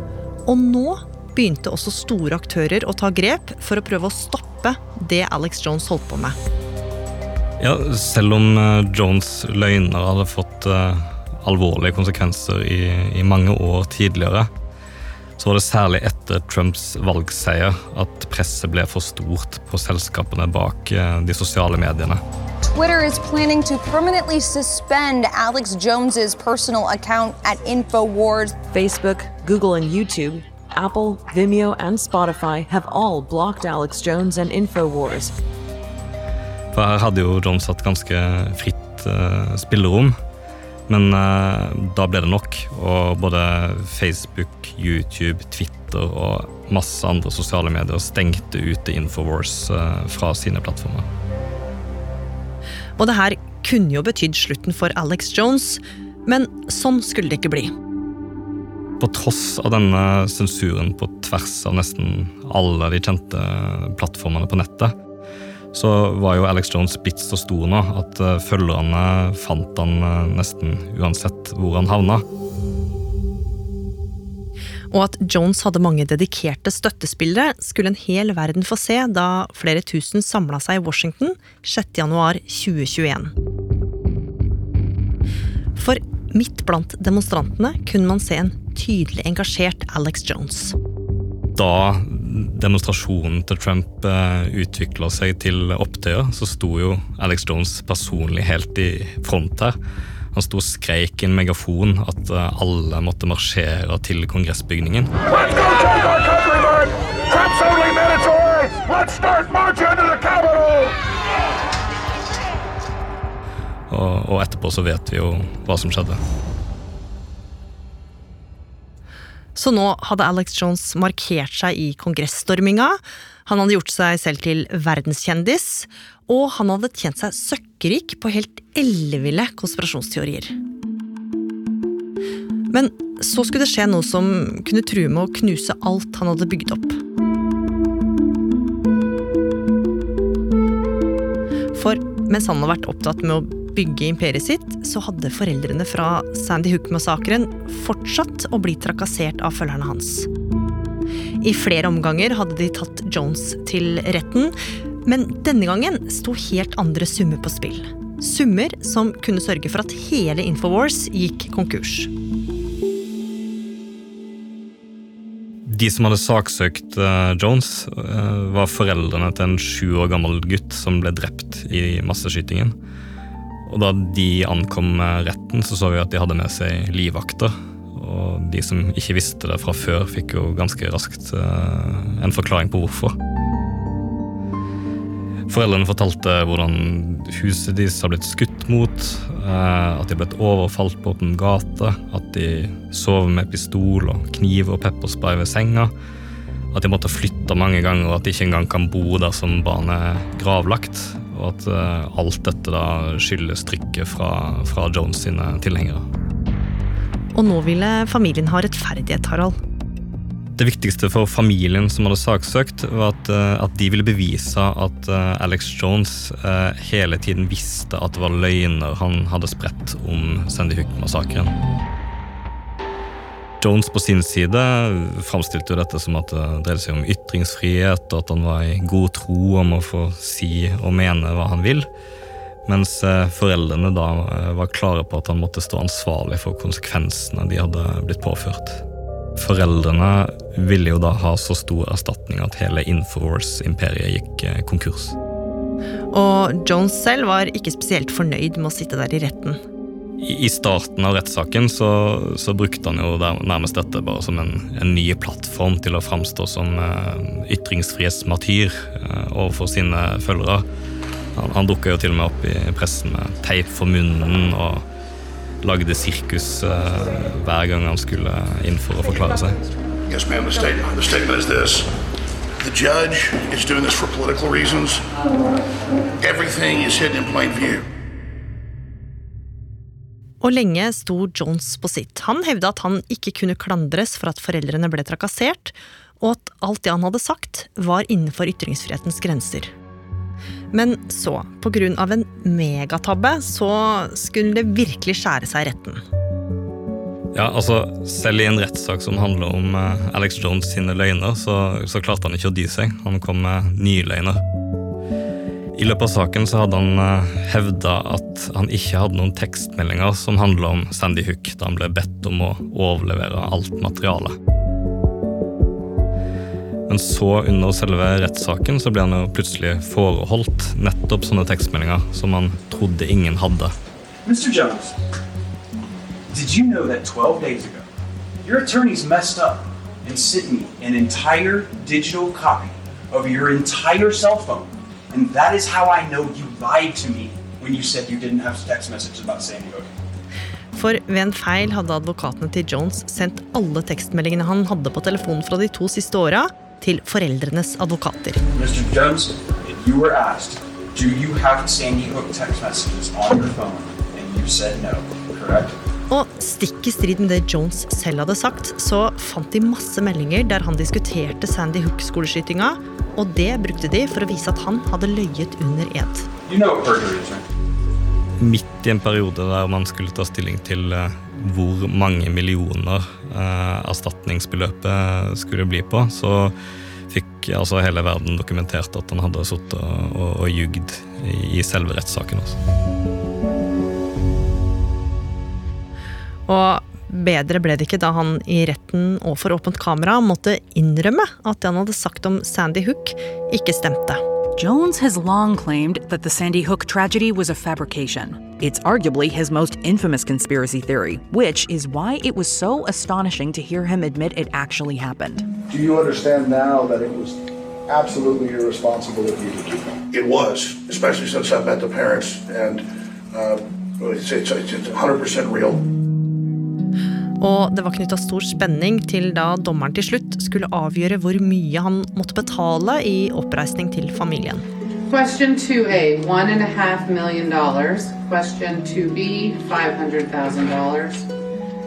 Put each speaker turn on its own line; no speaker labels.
Og nå begynte også store aktører å ta grep for å prøve å stoppe det Alex Jones holdt på med.
Ja, selv om eh, Jones' løgner hadde fått eh, alvorlige konsekvenser i, i mange år tidligere, så var det særlig etter Trumps valgseier at presset ble for stort på selskapene bak eh, de sosiale mediene.
Twitter is planning to permanently suspend Alex Jones's personal account at InfoWars.
Facebook, Google, and YouTube, Apple, Vimeo, and Spotify have all blocked Alex Jones and InfoWars.
For her hadde jo Jones hatt ganske fritt eh, spillerom. Men uh, da ble det nok, og både Facebook, YouTube, Twitter og masse andre sosiale medier stengte ute Infowars uh, fra sine plattformer.
Og det her kunne jo betydd slutten for Alex Jones, men sånn skulle det ikke bli.
På tross av denne sensuren på tvers av nesten alle de kjente plattformene på nettet, så var jo Alex Jones blitt så stor nå at eh, følgerne fant han eh, nesten uansett hvor han havna.
Og at Jones hadde mange dedikerte støttespillere, skulle en hel verden få se da flere tusen samla seg i Washington 6.1.2021. For midt blant demonstrantene kunne man se en tydelig engasjert Alex Jones.
Da demonstrasjonen til Trump uh, utvikla seg til opptøyer, så sto jo Alex Jones personlig helt i front her. Han sto og skreik i en megafon at uh, alle måtte marsjere til kongressbygningen. Og, og etterpå så vet vi jo hva som skjedde.
Så nå hadde Alex Jones markert seg i kongressstorminga. Han hadde gjort seg selv til verdenskjendis, og han hadde tjent seg søkkrik på helt elleville konspirasjonsteorier. Men så skulle det skje noe som kunne true med å knuse alt han hadde bygd opp. For mens han hadde vært opptatt med å bygge imperiet sitt, så hadde foreldrene fra Sandy Hook-massakren fortsatt å bli trakassert av følgerne hans. I flere omganger hadde de tatt Jones til retten, men denne gangen sto helt andre summer på spill. Summer som kunne sørge for at hele Infowars gikk konkurs.
De som hadde saksøkt uh, Jones, uh, var foreldrene til en sju år gammel gutt som ble drept i masseskytingen. Og da de ankom retten, så så vi at de hadde med seg livvakter. og de som ikke visste det fra før, fikk jo ganske raskt eh, en forklaring på hvorfor. Foreldrene fortalte hvordan huset deres har blitt skutt mot, eh, at de har blitt overfalt på åpen gate, at de sover med pistol og kniv og pepperspray ved senga, at de måtte flytte mange ganger, og at de ikke engang kan bo der som barnet er gravlagt. Og at uh, alt dette da skyldes trykket fra, fra Jones sine tilhengere.
Og nå ville familien ha rettferdighet, Harald.
Det viktigste for familien som hadde saksøkt, var at, uh, at de ville bevise at uh, Alex Jones hele tiden visste at det var løgner han hadde spredt om Sandy Hook-massakren. Jones på sin side framstilte jo dette som at det dreide seg om ytringsfrihet, og at han var i god tro om å få si og mene hva han vil. Mens eh, foreldrene da eh, var klare på at han måtte stå ansvarlig for konsekvensene de hadde blitt påført. Foreldrene ville jo da ha så stor erstatning at hele Infowars-imperiet gikk eh, konkurs.
Og Jones selv var ikke spesielt fornøyd med å sitte der i retten.
I starten av rettssaken så, så, brukte han jo nærmest dette bare som en, en ny plattform til å framstå som uh, ytringsfrihetsmartyr uh, overfor sine følgere. Han, han dukka jo til og med opp i pressen med teip for munnen og lagde sirkus uh, hver gang han skulle inn for å forklare seg.
Yes, ma'am, the statement, the statement. The judge is doing this for political reasons. Everything is hidden in plain view.
Og lenge sto Jones på sitt. Han hevda at han ikke kunne klandres for at foreldrene ble trakassert, og at alt det han hadde sagt, var innenfor ytringsfrihetens grenser. Men så, av en megatabbe, så skulle det virkelig skjære seg i retten.
Ja, altså, Selv i en rettssak som handler om eh, Alex Jones sine løgner, så, så klarte han ikke å dy seg. Han kom med nye løgner. I løpet av saken så hadde han eh, hevda at han ikke hadde noen tekstmeldinger som handla om Sandy Hook, da han ble bedt om å overlevere alt materialet. Men så, under selve rettssaken, så ble han jo plutselig foreholdt nettopp sånne tekstmeldinger som han trodde ingen hadde.
Mr. Jones, did you know that 12 days ago, your attorneys messed up and sent me an entire digital copy of your entire cell phone And that is how I know you lied to me when you said you didn't have text messages about Sandy Hook.
For ved en feil hadde advokatene til Jones sendt alle tekstmeldingene han hadde på telefonen fra de to siste åra, til foreldrenes advokater.
Mr. Jones, you were asked, do you have Sandy Hook text messages on your phone? And you said no, correct?
Og stikk i strid med det Jones selv hadde sagt, så fant de masse meldinger der han diskuterte Sandy Hook-skoleskytinga og det brukte de for å vise at han hadde løyet under ed.
You know
Midt i en periode der man skulle ta stilling til uh, hvor mange millioner eh, erstatningsbeløpet skulle bli på, så fikk altså hele verden dokumentert at han hadde sittet og, og, og jugd i, i selve rettssaken. Også.
Og Bedre ble det ikke da han i retten og for åpent kamera måtte innrømme at det han hadde sagt om Sandy Hook, ikke stemte.
Jones has long claimed that the Sandy Hook tragedy was a fabrication. It's arguably his most infamous conspiracy theory, which is why it was so astonishing to hear him admit it actually happened.
Do you understand now that it was absolutely irresponsible of you to do that?
It was, especially since I met the parents, and uh, it's, it's, it's 100% real.
Og det var knytta stor spenning til da dommeren til slutt skulle avgjøre hvor mye han måtte betale i oppreisning til familien.
Question 2A, one and a half million dollars. Question 2B, $500,000.